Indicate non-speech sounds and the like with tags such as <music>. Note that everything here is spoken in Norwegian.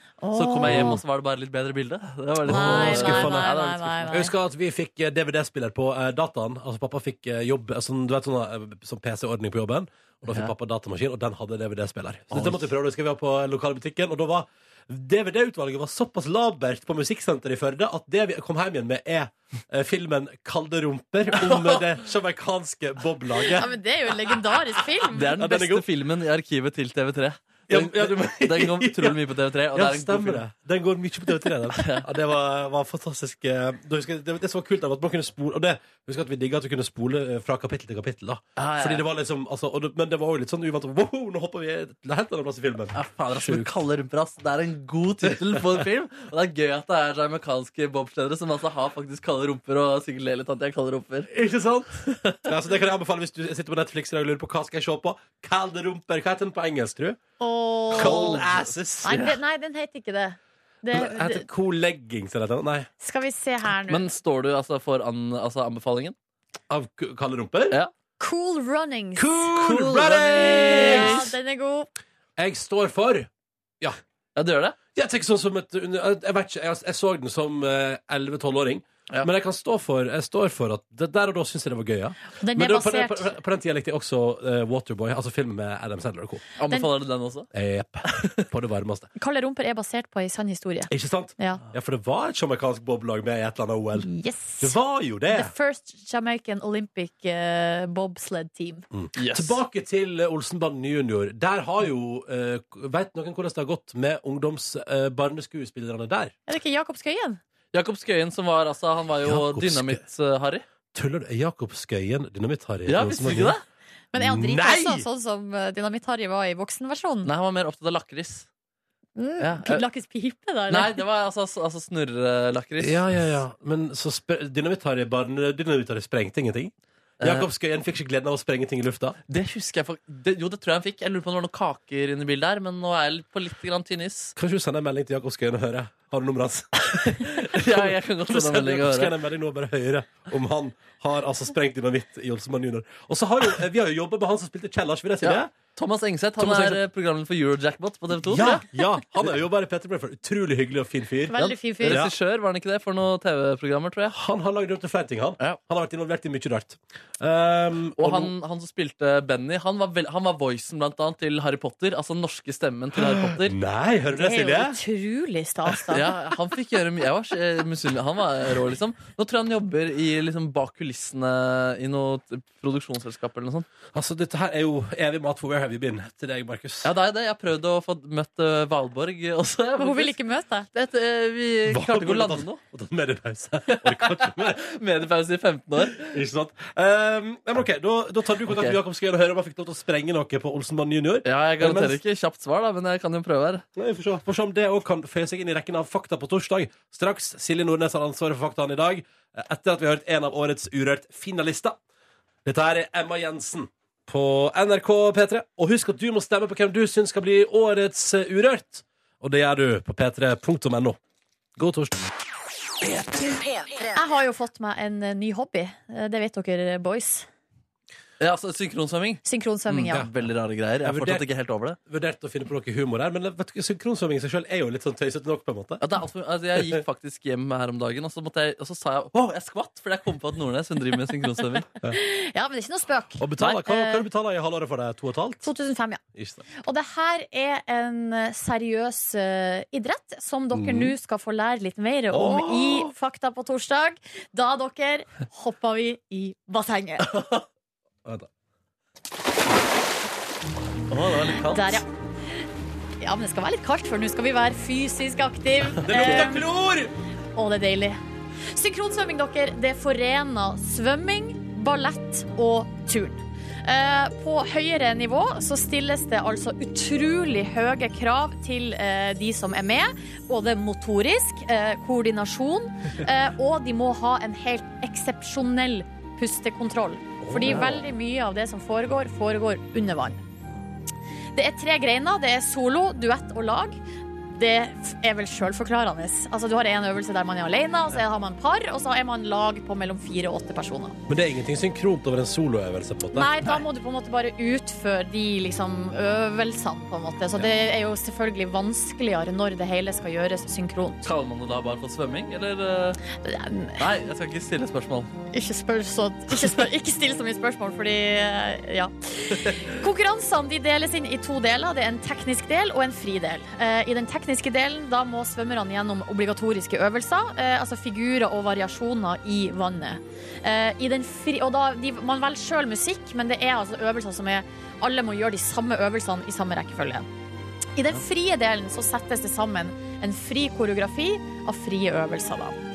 Så kom jeg hjem, og så var det bare litt bedre bilde. Det var litt sånn Nei, nei, skuffende. nei, Ja, det nei, var litt nei, skuffende. Jeg husker at vi fikk eh, DVD-spiller på eh, dataen. Altså Pappa fikk eh, jobb eh, sånn, du vet, sånn, eh, sånn PC-ordning på jobben. Og Da fikk Ja. pappa datamaskin, og den hadde DVD-spiller. Så dette måtte vi prøve. Det skal vi ha på eh, lokalbutikken Og da var DVD-utvalget var såpass labert på Musikksenteret i Førde at det vi kom hjem igjen med, er eh, filmen 'Kalde rumper' <laughs> om det sjamaikanske Ja, boblaget. men det er jo en legendarisk film. Det er Ja, den den er beste god. filmen i arkivet til TV3. Ja, Den, ja, du må- den kom utrolig mye på TV3, og det Ja, er en god stemmer film. det. Den går mye på TV3. <laughs> Den. Ja, det var, var fantastisk. eh, Da husker jeg, det, det som var kult, der var at man kunne spole Og det husker jeg at vi digga at vi kunne spole eh, fra kapittel til kapittel. da Ah, Ja, ja. Fordi det var liksom altså, og det, Men det var jo litt sånn uvant. Wow, nå hopper vi til helt annen plass i filmen. Ja, fader, ass, men Kalle rumper, ass. Det er en god tittel på en film. Og det er gøy at det er jamaicanske bobsledere som altså har faktisk kalde rumper. Og sikkert ler litt at de har kalde rumper Ikke sant? ja, så det kan jeg anbefale hvis du sitter på Netflix i dag og lurer på hva skal jeg se på. Kalde rumper. Hva heter den på engelsk, tror du? Åh. Cold asses. Nei, det, nei, den heter ikke det. Det, Den heter det. cool leggings eller noe. Nei. Skal vi se her nå. Men står du altså for an, altså anbefalingen? Av k- kalde rumper? Ja. Cool Runnings. Cool, Cool Ja, runnings! den er god. Jeg står for Ja, du gjør det? Jeg tenker sånn som et under- Jeg vet ikke, jeg, jeg så den som eh, 11-12-åring. Ja. Men jeg kan stå for, jeg står for at det der og da syns jeg det var gøy, ja. Den Men er det, på, den- basert på, på den tida likte jeg også eh, Waterboy, altså filmen med Adam Sandler og co. Anbefaler du den også? Jepp. <laughs> På det varmeste. Kalle Rumper er basert på ei sann historie. Ikke sant? Ja. Ja, for det var et sjamaikansk boblag med i et eller annet OL. Mm. Det Yes. var jo det! The first Jamaican Olympic eh, bobsled team. Tilbake til eh, Olsenbanden junior. Der har jo eh, Veit noen hvordan det har gått med ungdoms eh, barneskuespillerne der? Er det ikke Jakob Skøyen? Jakob Skøyen, som var altså Han var jo Jakob Skøyen. Dynamitt-Harry. Tuller du? Er Jakob Skøyen Dynamitt-Harry? Ja, visste du ikke det? Men er han drita Nei! også, sånn som eh, Dynamitt-Harry var i voksenversjonen? Nei, han var mer opptatt av lakris. Mm. Ja, P- eh. Lakkes pipe, da? eller? Nei, det var altså, altså snurrelakris. Ja, ja, ja. Men så sp- Dynamitt-Harry barne- Dynamitt-Harry sprengte ingenting. Eh. Jakob Skøyen fikk ikke gleden av å sprenge ting i lufta. Det husker jeg fak- det, Jo, det tror jeg han fikk. Jeg lurer på om det var noen kaker inne i bildet her, men nå er jeg litt- på litt grann tynn is. Kanskje du sender en melding til Jakob Skøyen og hører? Har du nummeret hans? <laughs> Ja, jeg kan godt Kan du sende en sende Jakob melding og høre. Skøyen en melding nå og bare høre om han har altså sprengt dynamitt i Olsenmann junior? Og så har jo, eh, vi har jo jobba med han som spilte Kjellars, vil jeg si Ja. det? Thomas Engseth han Thomas er Engseth. eh, programleder for Eurojackpot på TV 2. Ja, ja, han er jo bare Petter Brenford. Utrolig hyggelig og fin fyr. Veldig fin fyr. Ja. Regissør, var han ikke det, for noen TV-programmer, tror jeg. Han har lagd opp til flere ting, han. Ja. Han har vært involvert i mye rart. Um, Og han, han som spilte Benny, han var, vel, han var voicen blant annet til Harry Potter. Altså den norske stemmen til Harry <gasps> Potter. Nei, hører du det, Det er Silje? jo utrolig stas, da. Ja, han fikk gjøre mye. Jeg var så- eh, misunnelig. Han var rå, liksom. Nå tror jeg han jobber i, liksom, bak kulissene i noe t- produksjonsselskap eller noe sånt. Altså, dette her er jo evig mat for Where Have You Been til deg, Markus. Ja, det er det. Jeg har prøvd å få møtt eh, Valborg <laughs> også. jeg, Men hun vil faktisk. ikke møte deg. Det, eh, vi Hva klarte ikke å går det lande da? noe. Og tatt mediepause. Orker ikke <laughs> mer. Mediepause i 15 år. Ikke sant? Um, nei, men ok, da, da tar du kontakt Ok. med Jakob Skøyen og hører om han fikk lov til å sprenge noe på Olsenmann junior. Ja, jeg garanterer ikke kjapt svar, da, men jeg kan jo prøve her. Nei, Får se. Får se om det òg kan føye seg inn i rekken av fakta på torsdag. Straks. Silje Nordnes har ansvaret for faktaene i dag, eh, etter at vi har hørt en av årets Urørt-finalister. Dette her er Emma Jensen på NRK P3. Og husk at du må stemme på hvem du syns skal bli årets eh, Urørt. Og det gjør du på p3.no. God torsdag. Jeg har jo fått meg en eh, ny hobby. Eh, Det vet dere, boys. Ja, altså Synkronsvømming. Mm, Synkronsvømming, ja. Veldig rare greier. Jeg Jeg er fortsatt vurderte- ikke helt over det. Vurderte å finne på noe humor her, men vet du, ikke, synkronsvømming i seg sjøl er jo litt sånn tøysete nok, på en måte. Ja, det er alt for, altså, jeg gikk faktisk hjem her om dagen, og så, måtte jeg, og så sa jeg Å, jeg skvatt! Fordi jeg kom på at Nordnes hun driver med synkronsvømming. Ja, men det er ikke noe spøk. Og betaler, Nei, hva, eh, hva du betaler i halvåret for det? To og et halvt? 2005, ja. Ikke sant. Og det her er en eh, seriøs eh, idrett som dere nå skal få lære litt mer om Åh! i Fakta på torsdag. Da, dere, hopper vi i bassenget. Vent da. Å, det var litt kaldt. Der, ja. Ja, men det skal være litt kaldt, for nå skal vi være fysisk aktive. <laughs> Det lukter klor! Å, det er deilig. Synkronsvømming, dere, det forener svømming, ballett og turn. Eh, på høyere nivå så stilles det altså utrolig høye krav til eh, de som er med. Både motorisk, eh, koordinasjon, eh, og de må ha en helt eksepsjonell pustekontroll. Fordi veldig mye av det som foregår, foregår under vann. Det er tre greiner. Det er solo, duett og lag. det er vel sjølforklarende. Altså, du har en øvelse der man er alene, og så har man par, og så er man lag på mellom fire og åtte personer. Men det er ingenting synkront over en soloøvelse? på en måte. Nei, da må du på en måte bare utføre de liksom, øvelsene, på en måte. Så det er jo selvfølgelig vanskeligere når det hele skal gjøres synkront. Kaller man det da bare for svømming, eller? eh? Nei, jeg skal ikke stille spørsmål. Ikke, spør så, ikke, spør, ikke still så mye spørsmål, fordi eh, ja. Konkurransene de deles inn i to deler. Det er en teknisk del og en fri del. Eh, I den tekniske delen da må svømmerne gjennom obligatoriske øvelser, eh, altså figurer og variasjoner i vannet. Eh, I den fri, og da, de, man velger sjøl musikk, men det er altså øvelser som er Alle må gjøre de samme øvelsene i samme rekkefølge. I den frie delen så settes det sammen en fri koreografi av frie øvelser. da.